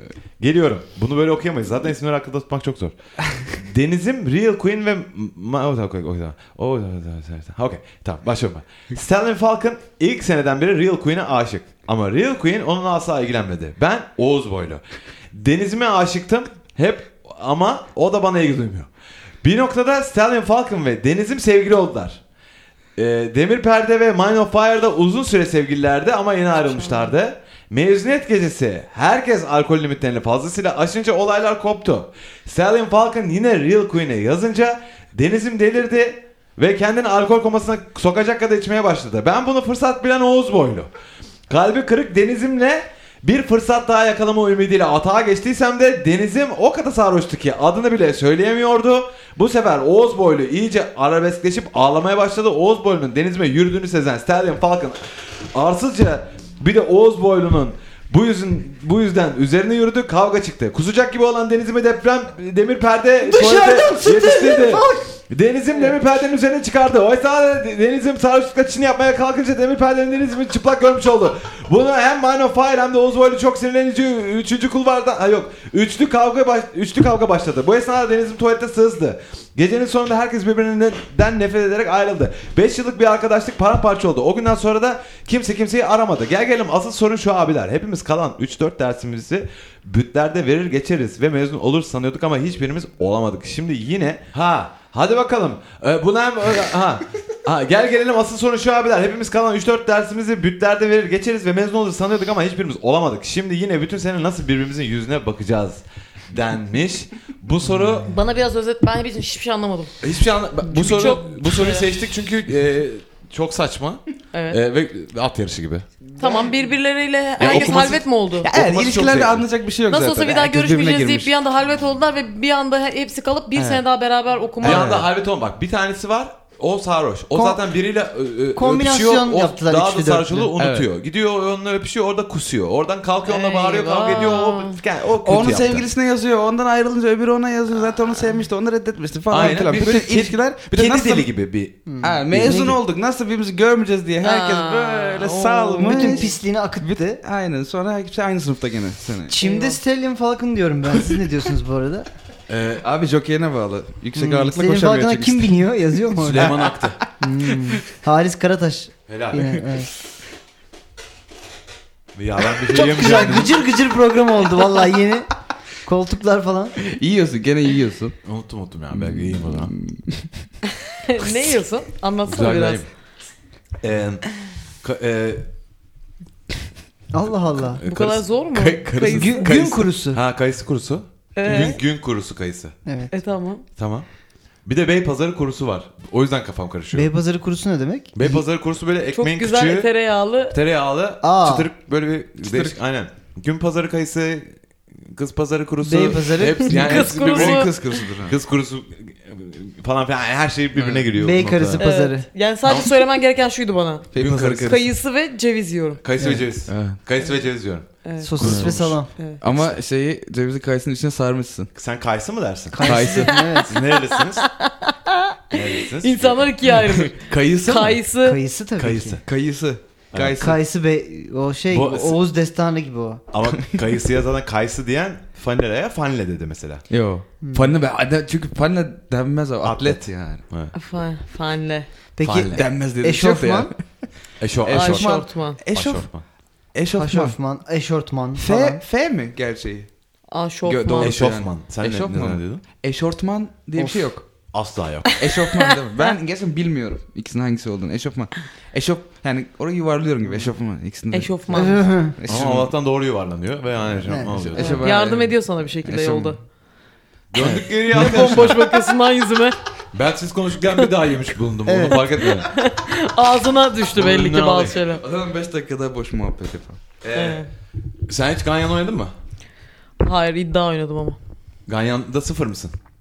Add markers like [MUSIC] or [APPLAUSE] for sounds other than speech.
Geliyorum. Bunu böyle okuyamayız. Zaten isimleri akılda tutmak çok zor. Deniz'im Real Queen ve... Ma- o da- o da- o da- o da- o da- o da- Okey. Tamam başlıyorum ben. Stanley Falcon ilk seneden beri Real Queen'e aşık. Ama Real Queen onunla asla ilgilenmedi. Ben Oğuz Boylu. Deniz'ime aşıktım. Hep ama o da bana ilgi duymuyor. Bir noktada Stanley Falcon ve Deniz'im sevgili oldular. Ee, Demir Perde ve Mine of Fire'da uzun süre sevgililerdi ama yeni ayrılmışlardı. Mezuniyet gecesi herkes alkol limitlerini fazlasıyla aşınca olaylar koptu. Stallion Falcon yine Real Queen'e yazınca Deniz'im delirdi ve kendini alkol komasına sokacak kadar içmeye başladı. Ben bunu fırsat bilen Oğuz Boylu. Kalbi kırık Deniz'imle bir fırsat daha yakalama ümidiyle atağa geçtiysem de Deniz'im o kadar sarhoştu ki adını bile söyleyemiyordu. Bu sefer Oğuz Boylu iyice arabeskleşip ağlamaya başladı. Oğuz Boylu'nun Deniz'ime yürüdüğünü sezen Stallion Falcon arsızca bir de Oğuz Boylu'nun bu yüzün bu yüzden üzerine yürüdü kavga çıktı. Kusacak gibi olan Deniz'ime deprem demir perde Dışarıdan tuvalete Stallion yetiştirdi. Falcon! Denizim demir perdenin üzerine çıkardı. Oysa Denizim sarhoşluk kaçını yapmaya kalkınca demir perdenin Denizim'i çıplak görmüş oldu. Bunu hem Man of Fire hem de Oğuz Boylu çok sinirlenici üçüncü kulvardan... Ha yok. Üçlü kavga, baş- üçlü kavga başladı. Bu esnada Denizim tuvalette sızdı. Gecenin sonunda herkes birbirinden nefret ederek ayrıldı. 5 yıllık bir arkadaşlık paramparça oldu. O günden sonra da kimse kimseyi aramadı. Gel gelelim asıl sorun şu abiler. Hepimiz kalan 3-4 dersimizi bütlerde verir geçeriz ve mezun olur sanıyorduk ama hiçbirimiz olamadık. Şimdi yine ha Hadi bakalım. Ee, buna hem- ha. Ha, gel gelelim asıl sorun şu abiler. Hepimiz kalan 3-4 dersimizi bütlerde verir geçeriz ve mezun olur sanıyorduk ama hiçbirimiz olamadık. Şimdi yine bütün sene nasıl birbirimizin yüzüne bakacağız denmiş. Bu soru Bana biraz özet. Ben hiç- hiçbir şey anlamadım. hiçbir şey anla- bu Çünkü soru çok- bu soruyu seçtik çünkü e, çok saçma Evet. E, ve at yarışı gibi. Tamam birbirleriyle herkes okuması- halvet mi oldu? Evet Okuması çok ilişkilerde zevkli. anlayacak bir şey yok Nasıl zaten. olsa bir daha Herkes birbirine görüşmeyeceğiz deyip girmiş. bir anda halvet oldular ve bir anda hepsi kalıp bir sene daha beraber okuma. Bir anda Halvet Oğan bak bir tanesi var o sarhoş. O Ko- zaten biriyle ö- ö- Kombinasyon öpüşüyor, o yaptılar, Daha da üçlü, sarhoşluğu dörtlü. unutuyor. Gidiyor onunla öpüşüyor orada kusuyor. Oradan kalkıyor onunla Eyvah. bağırıyor kavga ediyor. O, yani o kötü Onun yaptı. sevgilisine yazıyor. Ondan ayrılınca öbürü ona yazıyor. Zaten onu sevmişti. Onu reddetmişti falan Aynen. filan. bir Bütün böyle ked- ilişkiler bir de kedi nasıl deli gibi bir Ha, mezun olduk. Nasıl birbirimizi görmeyeceğiz diye herkes Aa, böyle oo, salmış. Bütün pisliğini akıttı. Aynen. Sonra hepsi aynı sınıfta gene seni. Çimde Sterling Falcon diyorum ben. Siz ne diyorsunuz bu arada? Ee, Abi jockey'ine bağlı. Yüksek Hmm. ağırlıkla Sterling koşamıyor Falcon'a çünkü. kim biniyor? Yazıyor [LAUGHS] mu orada? Süleyman Aktı. Hmm. Haris Karataş. Helal. Yine, evet. ya ben bir şey Çok yemeyeceğim. güzel gıcır gıcır program oldu vallahi yeni. Koltuklar falan. Yiyorsun gene yiyorsun. Unuttum unuttum ya ben yiyeyim o zaman. [LAUGHS] ne yiyorsun? Anlatsana Güzel biraz. yiyeyim. Ee, ka- e, Allah Allah. Bu kadar zor mu? Kay- karısı- Gü- gün kayısı. kurusu. Ha kayısı kurusu. Ee? Gün, gün kurusu kayısı. Evet. E tamam. Tamam. Bir de Beypazarı kurusu var. O yüzden kafam karışıyor. Beypazarı kurusu ne demek? Beypazarı kurusu böyle Çok ekmeğin güzel küçüğü, tereyağlı. tereyağlı, Aa. çıtırık böyle bir değişik- aynen. Gün pazarı kayısı, kız pazarı kurusu. Beypazarı- hepsi, yani Kız hepsi birbirine- kurusu. Benim Bu- kız kırısıdır. ha. Kız kurusu falan filan her şey birbirine giriyor. Bey bu karısı noktada. Evet. pazarı. Yani sadece söylemen gereken şuydu bana. Şey, Gün pazarı karısı. karısı. Kayısı ve ceviz yiyorum. Kayısı ve ceviz. Evet. Kayısı ve ceviz diyorum. Evet. Sosis ve salam. evet. Ama şeyi cevizi kayısının içine sarmışsın. Sen kayısı mı dersin? Kayısı. Kayısı. [LAUGHS] evet. Siz nerelisiniz? nerelisiniz? İnsanlar ikiye ayrılır. Kayısı mı? Kayısı. Kayısı tabii Kayısı. ki. Kayısı. Kayısı. Kayısı Bey o şey Bu- Oğuz Destanı gibi o. Ama kayısıya zaten kayısı diyen fanilaya fanile dedi mesela. Yo. Fanne be. adam- Çünkü fanne denmez abi. Hmm. Atlet, Atlet. yani. Fa- Fanle. Peki Fanle. Denmez şey dedi. eşofman, Eşo, Eşofman. Ay, Şortman. Eşof. [LAUGHS] Eşofman. haşofman, eşortman F, falan. F mi gerçeği? Gö- Aşofman. doğru. Eşofman. Yani. Sen ne- Eşofman. ne dedin? Eşortman diye bir şey yok. Asla yok. Eşofman değil mi? [LAUGHS] Ben gerçekten bilmiyorum ikisinin hangisi olduğunu. Eşofman. Eşof yani orayı yuvarlıyorum gibi eşofman. İkisini de. Eşofman. Ama [LAUGHS] Eşofman. Allah'tan doğru yuvarlanıyor ve yani şey eşofman Evet. oluyor. Eşofman. Evet, [LAUGHS] Yardım ediyor sana bir şekilde Eşofman. yolda. Döndük geriye Ne arkadaşlar. bomboş bakıyorsun lan yüzüme. Ben siz konuşurken bir daha yemiş bulundum. Evet. Onu fark etmedim. Ağzına düştü belli Ne ki alayım? bazı şeyler. O zaman 5 dakikada boş muhabbet yapalım. Ee, sen hiç ganyan oynadın mı? Hayır iddia oynadım ama. Ganyan'da sıfır mısın?